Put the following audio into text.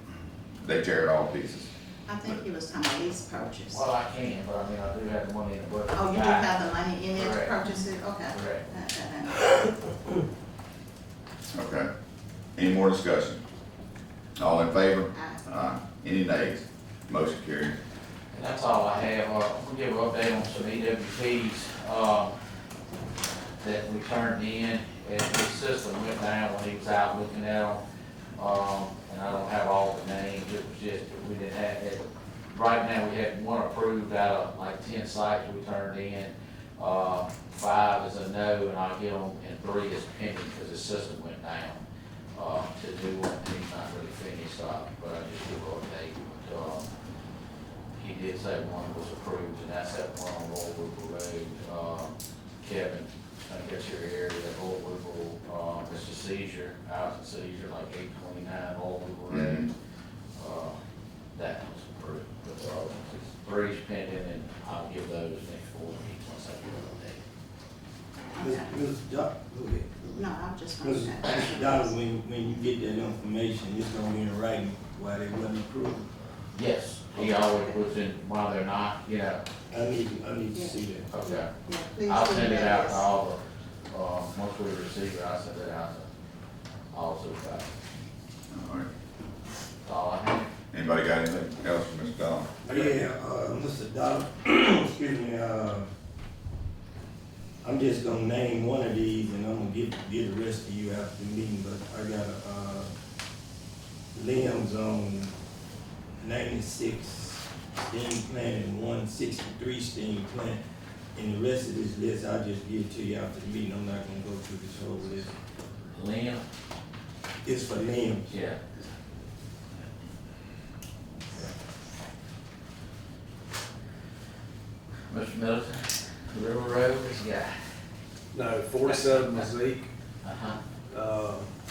They tear it all to pieces. I think he was talking about lease purchase. Well, I can, but I mean, I do have the money in the budget. Oh, you do have the money in it to Correct. purchase it, okay. Correct. Uh, uh, uh. Okay. Any more discussion? All in favor? Aye. Aye. Any nays? Motion carried. And that's all I have, uh, we'll give an update on some EWPs, um, that we turned in, and the system went down when he was out looking at them. Um, and I don't have all the names, it was just, that we didn't have, it, right now, we have one approved out of like ten sites we turned in. Uh, five is a no, and I'll give them, and three is pending, because the system went down, uh, to do one, he's not really finished, uh, but I just give an update, but, um, he did say one was approved, and that's that one on Old Whipple Road, um, Kevin, I think that's your area, that Old Whipple, um, it's a seizure, out of seizure, like eight twenty-nine Old Whipple Road. Uh, that was approved, but, uh, three's pending, and I'll give those next four weeks once I get Ms. Okay. Ms. Doc, go ahead. No, I'm just gonna Ms. say. Ms. Doc, when, when you get that information, it's gonna be in writing why they wasn't approved. an update. Yes, he always was in, while they're not, you know, I need, I need to see that. okay. Yeah, please I'll do send it out that. to all the, um, once we receive it, I'll send it out to all supervisors. All right. That's all I have. Anybody got anything else for Mr. Dodd? Yeah, uh, Mr. Doc, excuse me, uh, I'm just gonna name one of these and I'm gonna give, give the rest to you after the meeting, but I got, uh, limbs on ninety-six stem plant and one sixty-three stem plant. And the rest of this list, I'll just give to you after the meeting, I'm not gonna go through this whole list. Lynn? It's for limbs. Yeah. Mr. Middleton, River Road, this guy. No, forty-seven Mizzique, Uh-huh. uh,